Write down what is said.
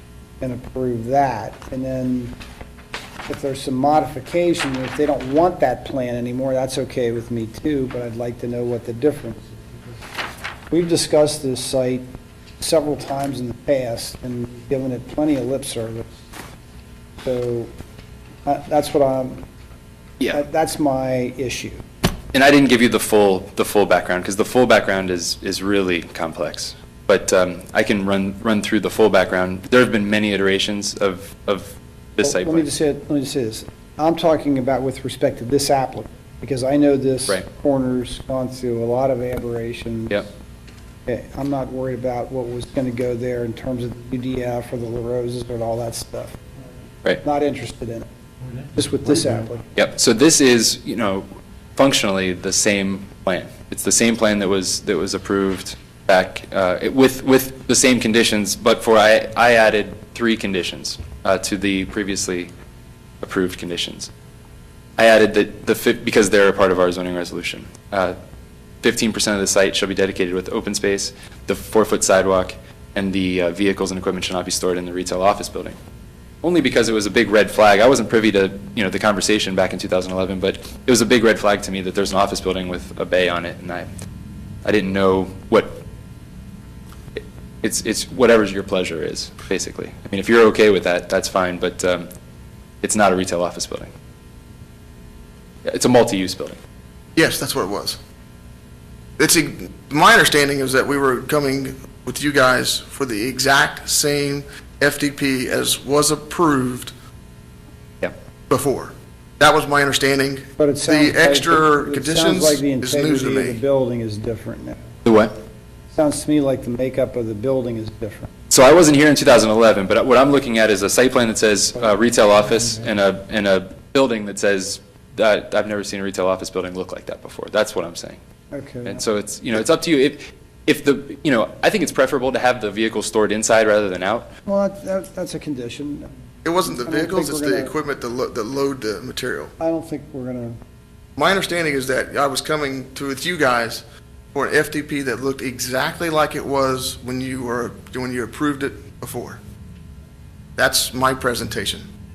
and approve that? And then if there's some modification, if they don't want that plan anymore, that's okay with me too, but I'd like to know what the difference. is. We've discussed this site several times in the past and given it plenty of lip service. So uh, that's what I'm, Yeah, that- that's my issue. and I didn't give you the full, the full background, because the full background is, is really complex. But um, I can run, run through the full background. There have been many iterations of, of this site Let me plan. just say, let me just say this. I'm talking about with respect to this applicant, because I know this Right. corner's gone through a lot of aberrations. Yep, Okay, I'm not worried about what was going to go there in terms of the UDF or the La Rosa's or all that stuff. right. Not interested in it, just with this applicant. Yep, so this is, you know, functionally the same plan. It's the same plan that was, that was approved back, uh, it- with, with the same conditions, but for, I, I added three conditions uh, to the previously approved conditions. I added that the, fif- because they're a part of our zoning resolution. Uh, 15% of the site shall be dedicated with open space, the four-foot sidewalk, and the uh, vehicles and equipment shall not be stored in the retail office building. Only because it was a big red flag. I wasn't privy to, you know, the conversation back in 2011, but it was a big red flag to me that there's an office building with a bay on it, and I, I didn't know what, it's, it's whatever's your pleasure is, basically. I mean, if you're okay with that, that's fine, but um, it's not a retail office building. It's a multi-use building. Yes, that's what it was. It's, e- my understanding is that we were coming with you guys for the exact same FDP as was approved Yeah. before. That was my understanding. But it sounds like. The extra it conditions Sounds like the is news to integrity of the me. building is different now. The what? Sounds to me like the makeup of the building is different. So I wasn't here in 2011, but what I'm looking at is a site plan that says uh, retail office and a, and a building that says, uh, I've never seen a retail office building look like that before. That's what I'm saying. Okay. And so it's, you know, it's up to you. If, if the, you know, I think it's preferable to have the vehicle stored inside rather than out. Well, that- that, that's a condition. It wasn't the I don't think vehicles, it's we're the gonna- equipment that lo- that load the material. I don't think we're going to, My understanding is that I was coming to with you guys for an FDP that looked exactly like it was when you were, when you approved it before. That's my presentation.